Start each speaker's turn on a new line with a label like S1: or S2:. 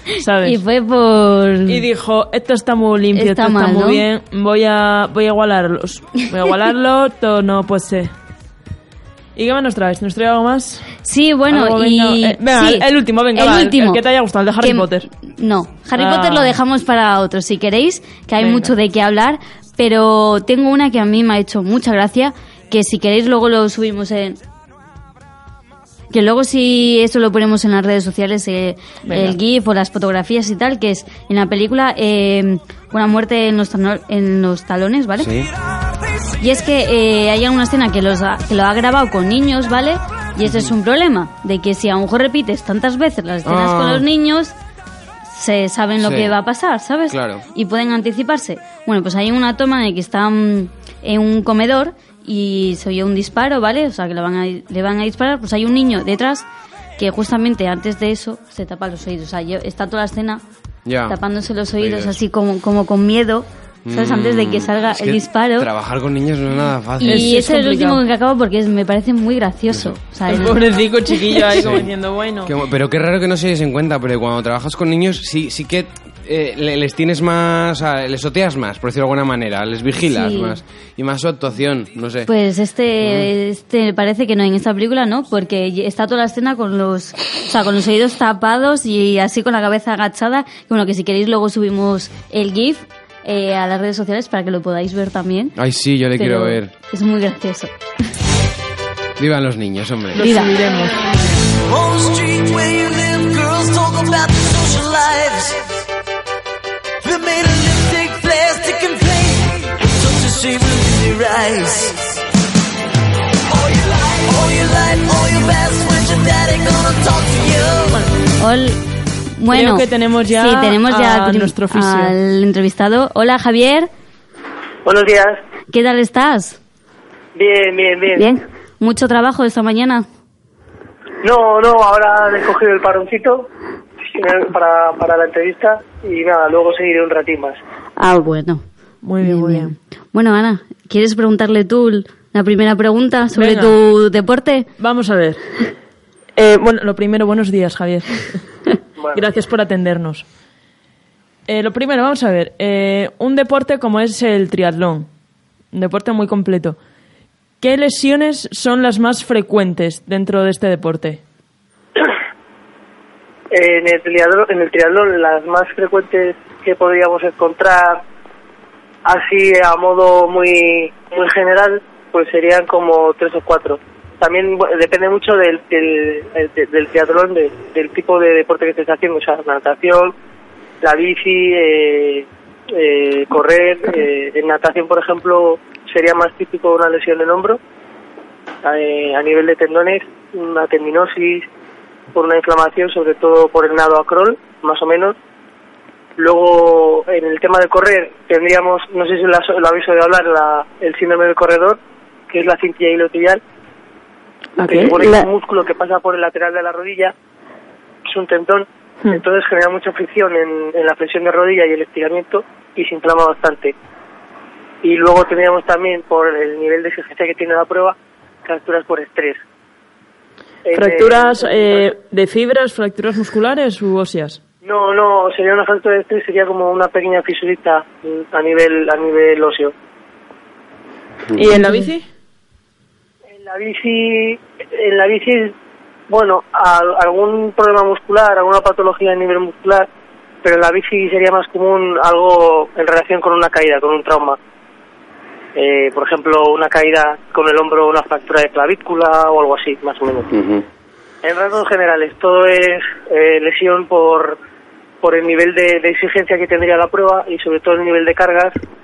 S1: ¿Sabes?
S2: Y fue por...
S1: Y dijo, esto está muy limpio,
S2: Mm. Está
S1: esto
S2: mal,
S1: está muy
S2: ¿no?
S1: bien, voy a, voy a igualarlos. Voy a igualarlo, todo no puede ser. ¿Y qué más nos traes? ¿Nos trae algo más?
S2: Sí,
S1: Algo,
S2: bueno, y...
S1: venga, eh, venga,
S2: sí.
S1: el- el último, venga, va, el- el que te haya gustado, el de Harry Potter.
S2: No, Harry
S1: Ah.
S2: Potter lo dejamos para otro, si queréis, que hay
S1: Venga.
S2: mucho de qué hablar, pero tengo una que a mí me ha hecho mucha gracia, que si queréis luego lo subimos en... Que luego si eso lo ponemos en las redes sociales, eh,
S1: Venga.
S2: el GIF o las fotografías y tal, que es en la película eh, Una muerte en los, tano- en los talones, ¿vale?
S3: Sí.
S2: Y es que eh, hay una escena que, los ha- que lo ha grabado con niños, ¿vale? Y ese es un problema, de que si a lo mejor repites tantas veces las escenas
S3: Ah.
S2: con los niños, se saben lo
S3: Sí.
S2: que va a pasar, ¿sabes?
S3: Claro.
S2: Y pueden anticiparse. Bueno, pues hay una toma en la que están en un comedor y se oye un disparo, ¿vale? O sea, que le van a, le van a disparar. Pues hay un niño detrás que justamente antes de eso se tapa los oídos. O sea, yo- está toda la escena
S3: Ya.
S2: tapándose los oídos,
S3: Oídos.
S2: así como, como con miedo, ¿sabes? Antes de que
S3: Mm,
S2: salga
S3: es
S2: el
S3: que
S2: disparo.
S3: Trabajar con niños no es nada fácil.
S1: Es-
S2: Y
S1: es
S2: ese es el
S1: complicado.
S2: último que acabo porque es- me parece muy gracioso. O sea,
S1: El
S2: el-
S1: pobrecito chiquillo ahí como
S3: Sí.
S1: diciendo, bueno.
S3: Qué bu- pero qué raro que no se en cuenta, pero cuando trabajas con niños sí, sí que eh, le- les tienes más, o sea, les soteas más, por decirlo de alguna manera, les vigilas
S2: Sí.
S3: más y más su actuación, no sé.
S2: Pues este, este parece que no en esta película, ¿no? Porque y- está toda la escena con los, o sea, con los oídos tapados y así con la cabeza agachada. Y Bueno, que si queréis luego subimos el GIF eh, a las redes sociales para que lo podáis ver también.
S3: Ay, sí, yo le
S2: Pero
S3: Ah, quiero ver.
S2: Es muy gracioso.
S3: Vivan los niños, hombre.
S1: Lo
S2: Mira.
S1: subiremos.
S4: On the street where you live, girls talk about their social lives. They made of lipstick, plastic, and paint. Such a shame in their eyes. All your life, all your life, all your best. When's your daddy gonna talk to you?
S2: Ol- bueno,
S1: que tenemos ya
S2: sí, tenemos ya
S1: a
S2: prim-
S1: nuestro fisio.
S2: al entrevistado. Hola Javier,
S5: Buenos días.
S2: ¿qué tal estás?
S5: Bien, bien, bien,
S2: Bien. Mucho trabajo esta mañana.
S5: No, no, ahora he cogido el paroncito para, para la entrevista y nada, luego seguiré un ratín más.
S2: Ah, bueno.
S1: Muy bien, muy bien.
S2: Bueno, Ana, ¿quieres preguntarle tú l- la primera pregunta sobre
S1: Venga.
S2: tu deporte?
S1: Vamos a ver. Eh, bueno, lo primero, buenos días, Javier. Gracias por atendernos. Eh, lo primero, vamos a ver. eh, un deporte como es el triatlón, un deporte muy completo. ¿Qué lesiones son las más frecuentes dentro de este deporte?
S5: En el triatlón, en el triatlón las más frecuentes que podríamos encontrar así a modo muy muy general pues serían como tres o cuatro. También bu- depende mucho del, del, del- del triatlón, de- del tipo de deporte que estés haciendo, o sea, la natación, la bici, eh, eh, correr. eh, en natación, por ejemplo, sería más típico una lesión en hombro, eh, a nivel de tendones, una tendinosis, por una inflamación, sobre todo por el nado acrol, más o menos. Luego, en el tema de correr, tendríamos, no sé si lo, has- lo habéis oído hablar, la- el síndrome del corredor, que es la cintilla iliotibial, que supone que es un músculo que pasa por el lateral de la rodilla, es un tendón,
S1: Hmm.
S5: entonces genera mucha fricción en, en la flexión de rodilla y el estiramiento y se inflama bastante. Y luego tendríamos también, por el nivel de exigencia que tiene la prueba, fracturas por estrés. En el-
S1: ¿Fracturas eh, de fibras, fracturas musculares u óseas?
S5: no, no, sería una falta de estrés, sería como una pequeña fisurita mm, a nivel a nivel óseo.
S1: ¿Y en la bici?
S5: En la bici, en la bici, bueno, al- algún problema muscular, alguna patología a nivel muscular, pero en la bici sería más común algo en relación con una caída, con un trauma. Eh, por ejemplo, una caída con el hombro, una fractura de clavícula o algo así, más o menos. En rasgos generales, todo es eh, lesión por, por el nivel de, de exigencia que tendría la prueba y sobre todo el nivel de cargas